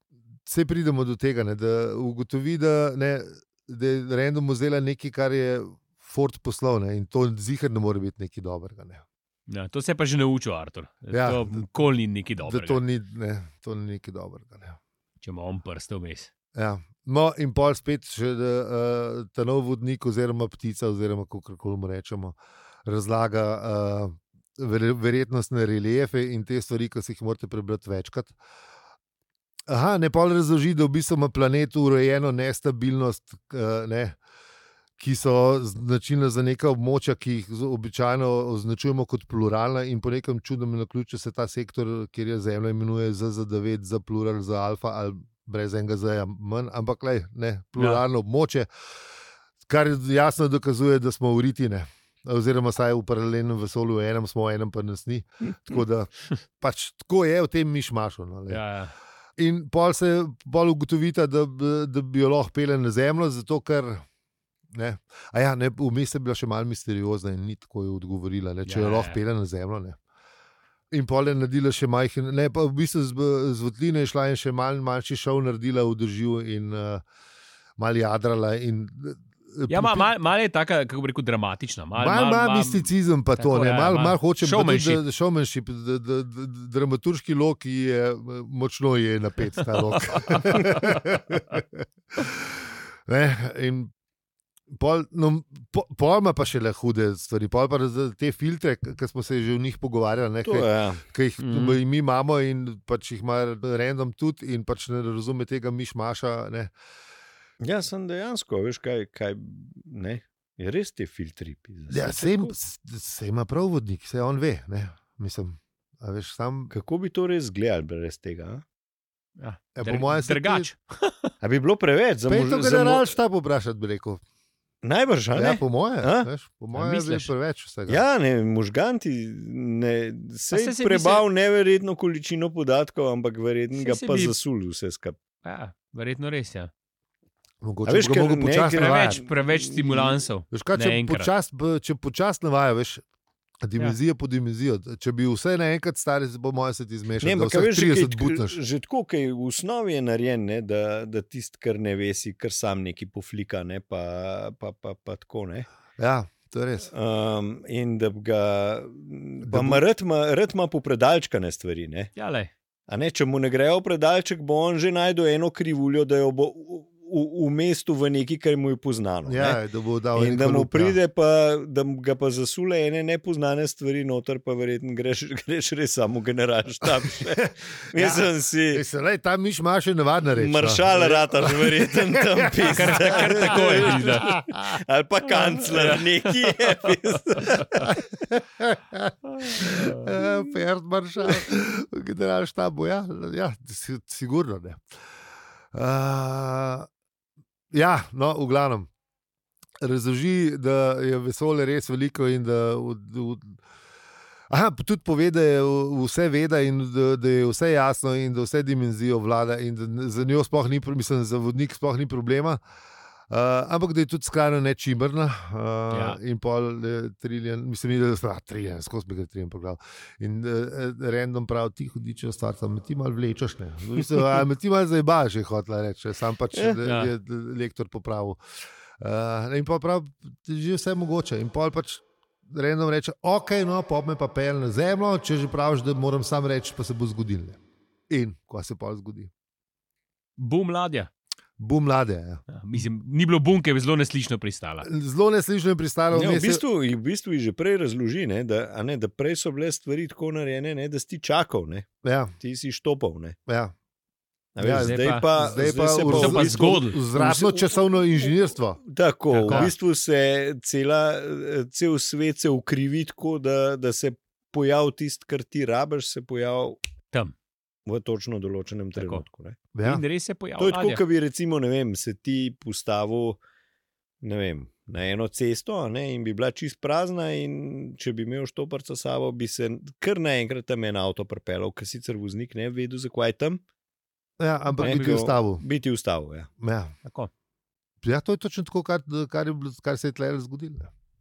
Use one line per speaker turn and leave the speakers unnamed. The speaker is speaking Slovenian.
vse pridemo do tega, ne, da ugotovi, da, ne, da je random vzela nekaj, kar je Ford poslal ne, in to zihar ne more biti nekaj dobrega. Ne.
Ja, to se je pa že naučil, Artur.
Ja.
Ja, to nikoli ni neki dobro. ja.
Da to ni, ne, to ni nekaj dobrega. Ne.
Če ima on prste vmes.
Ja. No, in pol spet še da, uh, ta nov vodnik, oziroma ptica, oziroma kako koli mu rečemo, razlaga uh, ver, verjetnostne reliefe in te stvari, ki si jih morate prebrati večkrat. Aha, ne pol razloži, da v bistvu ima planet urejeno nestabilnost, uh, ne, ki so značilna za neka območja, ki jih z- običajno označujemo kot pluralna, in po nekem čudnem naključju se ta sektor, kjer je Zemlja, imenuje ZZ9, za plural, za alfa ali brez enega za manj, ampak le, ne, pluralno ja. območje, kar jasno dokazuje, da smo v Ritine. Oziroma, saj v paralelnem vesolju, v enem smo, v enem pa nas ni. Tako da pač tako je v tem mišmašu. No, glej.
Ja, ja.
In pol se pol ugotovita, da, b- da bi jo lahko pele na zemljo, zato ker Ne. A ja, ne, vmes je bila še malo misteriozna in ni tako je odgovorila, ne, če
Ja,
jo
ja,
lahko
ja.
pele na zemljo. Ne. In pol je naredila še majhen, ne, pa v bistvu z, b- z votline je šla in še mal, manjši šov naredila v držju in uh, mal jadrala. In, eh,
Ja, ma-
pri-
mal- malo mal je tako, kako bi rekel, dramatična. Malo
Mal, mal, mal, mal misticizem, pa to
tako,
ne,
ja,
mal,
malo
mal hočem
showmanship.
povedati, da- showmanship, da- da- da- da- dramaturški lok ki je eh, močno je napet, ta lok. ne, in pol, no, po, pol ima pa še le hude stvari, pol pa za te filtre, ki smo se že o njih pogovarjali, ne,
To,
kaj,
ja.
ki jih
Mhm.
mm. mi imamo in pač jih ima random tudi in pač ne razume tega mišmaša. Ne.
ja, sem dejansko, veš kaj, kaj ne. Je res ti filtri. pizda,
Ja,
saj
se,
tako.
se ima prav vodnik, se on ve, ne, mislim. a Veš, sam
Kako bi to res gledali brez tega?
Ja, po mojem se
drugač.
a? A bi bilo preveč za
Pejte
mož-
ga
za
na
mo-
ral štab vprašati, bi rekel.
Najbrž, a ne?
Ja, po moje,
A?
veš, po moje je že
misliš?
preveč vsega.
Ja, ne, možganti ne, se
saj
je
se
prebal neverjetno količino podatkov, ampak verjetno
Saj
ga
se
pa
bi-
zasul vse skupaj.
Ja, verjetno res je. Ja.
Mogoče
A veš,
veš,
ker
ker
ne
počasi
gre-
navaja.
Preveč, preveč stimulansov.
Veš, kaj, če
naenkrat.
počasi počas navaja, veš, dimenzija
Ja.
po dimenziji. Če bi vse naenkrat stari, se po moje se ti zmeša.
Ne,
da
ampak a
vseh
veš, že,
30
kaj-
butneš.
že tako, kaj v osnovi je narejen, ne, da, da tisti, kar ne vesi, kar sam neki poflika, ne, pa, pa, pa, pa tako ne.
Ja, to je res.
Um, in da bi ga,
Da
pa
bo-
ima rtma, rtma popredalčkane stvari. Ne.
Ja, lej.
A Ne, če mu ne grejo predalček, bo on že najdel eno krivuljo, da jo bo v, v, v mestu v neki, kar mu je poznano. ne.
Ja, da bo dal
In
neko
da mu
lup, ja.
pride, pa, da mu ga pa zasule ene nepoznane stvari, noter pa verjetno greš, greš res samo general štab. še.
Ja.
Mislim si,
Ej, se, lej, ta miš ima še navadna reč. no.
maršal rataš, verjetno tam piše.
Ja, Kar- kar tako je, pizda.
Ali pa kancler, neki je. pizda.
Ja, Pert maršal, general štabu, ja, ja si- sigurno ne. Uh, ja, no, v glavnem. Razloži, da je vesolje res veliko in da. V, v, Aha, pa tudi pove, da je v- vse veda in da, da je vse jasno in da vse dimenzijo vlada in da n- za njo sploh ni, pro- mislim, za vodnik sploh ni problema. Uh, ampak da je tudi skrajno nečimrna. Uh, ja.
Ja.
In pol eh, triljen, mislim, da je ah, triljen, skozi bi ga triljen pogledal. In uh, random prav ti hudiče ostarca, me ti mal vlečeš. Ne? Mislim, a, me ti mal zajbaš, je hotla reči, sam pač
Ja.
ja. je lektor popravil. Uh, in pa prav, že vse mogoče. In pol pač random reče, ok, no, pop me pa pel na zemljo, če že praviš, da moram sam reči, pa se bo zgodil. ne." In ko se pa zgodi,
Bum ladja.
bum mlade. Ja.
Ja, mislim, ni bilo bunke, je zelo neslišno pristala.
Zelo neslišno je pristalo,
Ne, v
vmes je-
bistvu ji v bistvu ji že prej razloži, ne, da, a ne, da prej so bile stvari tako narejene, ne, da si ti čakal, ne,
ja,
ti si štopal. Ne.
ja.
A
Ja,
Veš,
zdaj
zdaj
pa-
pa,
Zdaj pa
se
se pa
Hm. v bistvu-
zgodilo.
Zračno časovno inženirstvo.
Tako,
Tako.
v bistvu se cela, eh, cel svet se ukrivi tako, da, da se pojavi tisto, kar ti rabiš, se pojavi
Tam.
v točno določenem
Tako.
trenutku. Ne?
Ja.
In res je
To je
pojavil.
tako,
ladja.
kot bi recimo, ne vem, se ti postavil ne vem, na eno cesto a ne, in bi bila čist prazna, in če bi imel štoparca s sabo, bi se kar naenkrat tam en avto pripeljal, ker sicer voznik ne bi vedel, zakaj je tam,
Ja, ampak
Ne
bi
bi
ti
bilo-
ustavil.
bi ti ustavil. Ja.
Ja.
Tako.
ja, to je točno tako, kar, kar, je, bilo- kar se je tleh zgodilo.